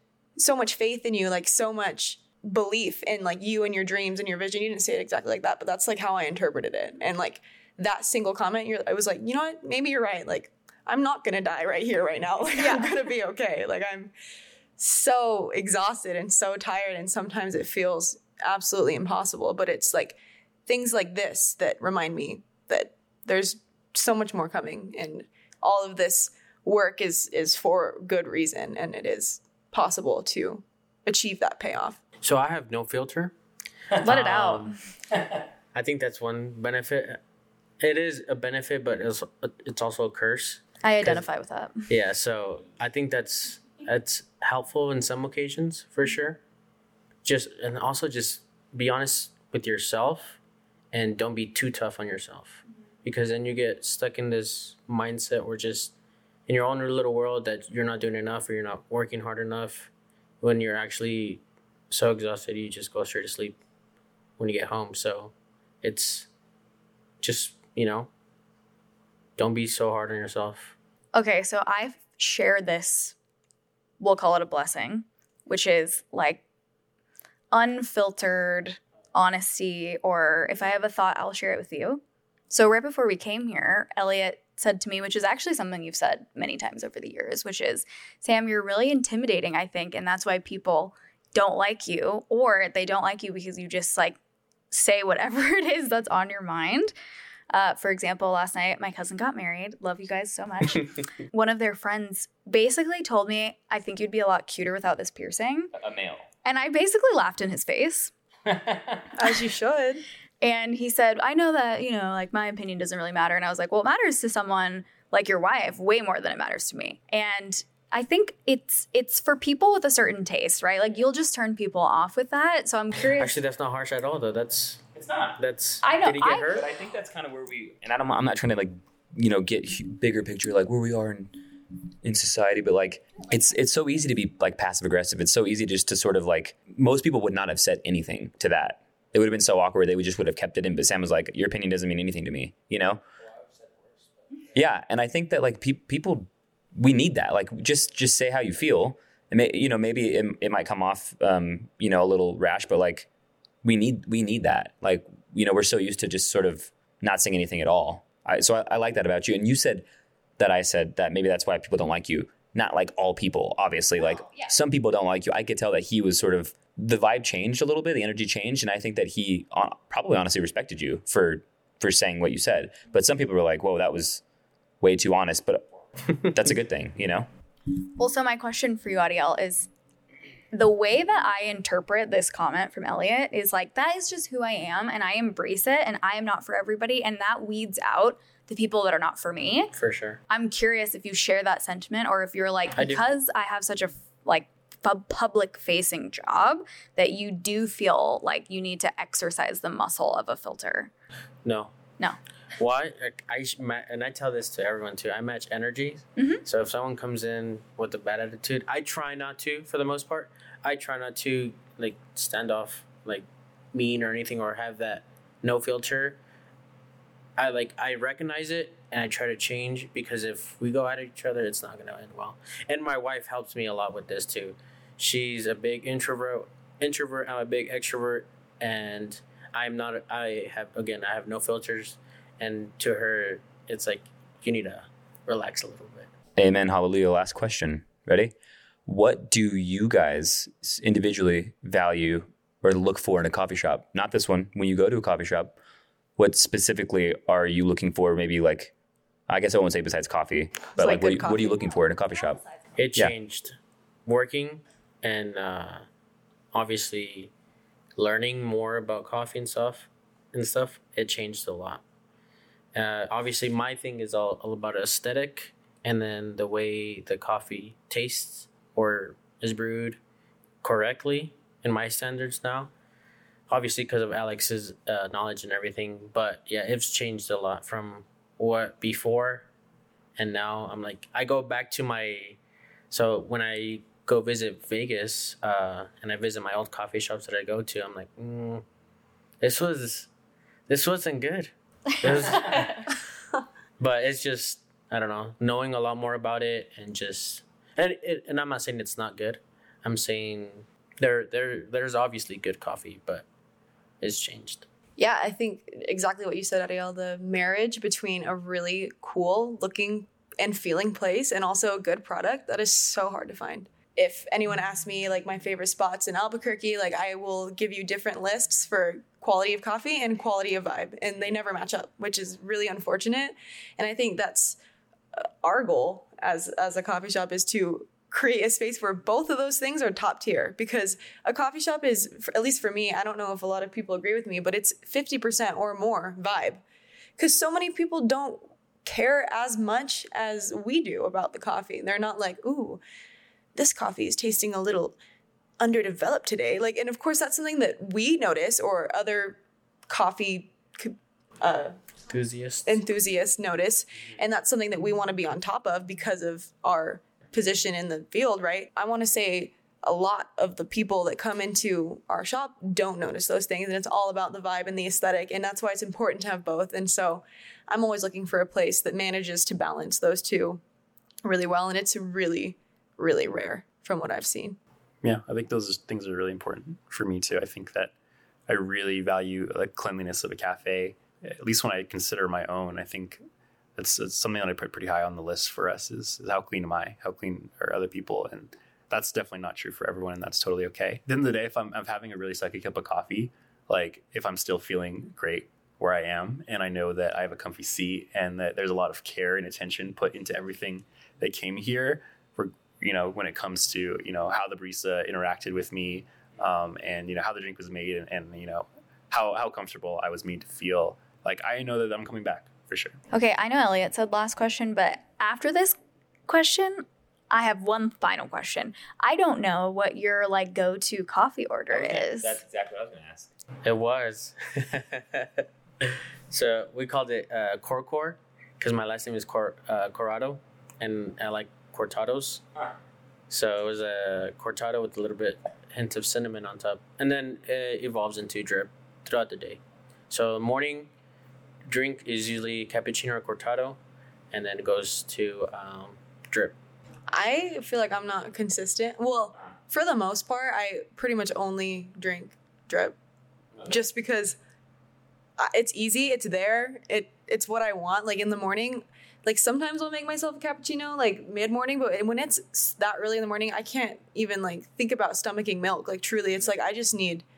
so much faith in you like so much belief in like you and your dreams and your vision you didn't say it exactly like that but that's like how i interpreted it and like that single comment you're i was like you know what maybe you're right like I'm not gonna die right here, right now. Like yeah. I'm gonna be okay. Like I'm so exhausted and so tired, and sometimes it feels absolutely impossible. But it's like things like this that remind me that there's so much more coming, and all of this work is is for good reason, and it is possible to achieve that payoff. So I have no filter. Let it out. Um, I think that's one benefit. It is a benefit, but it's it's also a curse I identify with that. Yeah, so I think that's that's helpful in some occasions for sure. Just and also just be honest with yourself and don't be too tough on yourself. Mm-hmm. Because then you get stuck in this mindset where just in your own little world that you're not doing enough or you're not working hard enough when you're actually so exhausted you just go straight to sleep when you get home. So it's just you know don't be so hard on yourself. Okay, so I share this, we'll call it a blessing, which is like unfiltered honesty, or if I have a thought, I'll share it with you. So, right before we came here, Elliot said to me, which is actually something you've said many times over the years, which is, Sam, you're really intimidating, I think, and that's why people don't like you, or they don't like you because you just like say whatever it is that's on your mind. Uh, for example, last night my cousin got married. Love you guys so much. One of their friends basically told me, I think you'd be a lot cuter without this piercing. A male. And I basically laughed in his face. As you should. And he said, I know that, you know, like my opinion doesn't really matter. And I was like, well, it matters to someone like your wife way more than it matters to me. And I think it's it's for people with a certain taste, right? Like you'll just turn people off with that. So I'm curious. Actually, that's not harsh at all, though. That's it's not. That's I know. Did he get I, hurt? But I think that's kind of where we. And I don't. I'm not trying to like, you know, get bigger picture like where we are in in society, but like it's it's so easy to be like passive aggressive. It's so easy just to sort of like most people would not have said anything to that. It would have been so awkward. They would just would have kept it in. But Sam was like, "Your opinion doesn't mean anything to me," you know. Yeah, and I think that like pe- people, we need that. Like, just just say how you feel. And may, you know, maybe it, it might come off, um, you know, a little rash, but like we need we need that. Like you know, we're so used to just sort of not saying anything at all. I, so I, I like that about you. And you said that I said that maybe that's why people don't like you. Not like all people, obviously. Like yeah. some people don't like you. I could tell that he was sort of the vibe changed a little bit, the energy changed, and I think that he uh, probably honestly respected you for for saying what you said. But some people were like, "Whoa, that was way too honest." But that's a good thing, you know. Well, so my question for you, Ariel, is the way that I interpret this comment from Elliot is like, that is just who I am, and I embrace it, and I am not for everybody, and that weeds out the people that are not for me. For sure. I'm curious if you share that sentiment or if you're like, I do. because I have such a like public facing job that you do feel like you need to exercise the muscle of a filter. No. No. Why? Like, I and I tell this to everyone too. I match energy. Mhm. So if someone comes in with a bad attitude, I try not to. For the most part, I try not to like stand off, like mean or anything, or have that no filter. I like I recognize it and I try to change because if we go at each other, it's not gonna end well. And my wife helps me a lot with this too. She's a big introvert. Introvert. I'm a big extrovert, and I'm not. I have again. I have no filters, and to her, it's like you need to relax a little bit. Amen. Hallelujah. Last question. Ready? What do you guys individually value or look for in a coffee shop? Not this one. When you go to a coffee shop, what specifically are you looking for? Maybe like, I guess I won't say besides coffee, but like like, what, good do what are you looking for in a coffee shop? It Yeah. changed. Working and uh, obviously learning more about coffee and stuff and stuff. It changed a lot. Uh, obviously, my thing is all, all about aesthetic and then the way the coffee tastes or is brewed correctly in my standards now. Obviously, because of Alex's uh, knowledge and everything, but yeah, it's changed a lot from what before and now. I'm like, I go back to my so when I go visit Vegas uh, and I visit my old coffee shops that I go to, I'm like, mm, this was this wasn't good. It was- but it's just I don't know, knowing a lot more about it and just and it, and I'm not saying it's not good. I'm saying there there there's obviously good coffee, but it's changed. Yeah, I think exactly what you said, Ariel. The marriage between a really cool looking and feeling place and also a good product that is so hard to find. If anyone asks me like my favorite spots in Albuquerque, like I will give you different lists for quality of coffee and quality of vibe, and they never match up, which is really unfortunate. And I think that's uh, our goal as as a coffee shop is to create a space where both of those things are top tier because a coffee shop is at least for me i don't know if a lot of people agree with me but it's 50% or more vibe because so many people don't care as much as we do about the coffee they're not like ooh this coffee is tasting a little underdeveloped today. Like and of course that's something that we notice or other coffee uh, Enthusiast. enthusiasts notice. And that's something that we want to be on top of because of our position in the field right? I want to say a lot of the people that come into our shop don't notice those things and it's all about the vibe and the aesthetic and that's why it's important to have both. And so i'm always looking for a place that manages to balance those two really well and it's really really rare from what i've seen Yeah, I think those things are really important for me too. I think that I really value the cleanliness of a cafe, at least when I consider my own. I think that's, that's something that I put pretty high on the list for us is, is how clean am I? How clean are other people? And that's definitely not true for everyone, and that's totally okay. At the end of the day, if I'm, I'm having a really sucky cup of coffee, like if I'm still feeling great where I am, and I know that I have a comfy seat, and that there's a lot of care and attention put into everything that came here, you know, when it comes to you know how the barista interacted with me, um, and you know how the drink was made, and, and you know how how comfortable I was made to feel. Like I know that I'm coming back for sure. Okay, I know Elliot said last question, but after this question, I have one final question. I don't know what your like go-to coffee order is. That's exactly what I was going to ask. It was. so we called it uh, Corcor because my last name is Cor- uh, Corrado, and I like cortados. So it was a cortado with a little bit hint of cinnamon on top, and then it evolves into drip throughout the day. So morning drink is usually cappuccino or cortado, and then it goes to um, drip. I feel like I'm not consistent. Well, for the most part, I pretty much only drink drip, just because it's easy. It's there. It it's what I want. Like in the morning, like sometimes I'll make myself a cappuccino like mid morning, but when it's that early in the morning, I can't even like think about stomaching milk. Like truly, it's like I just need,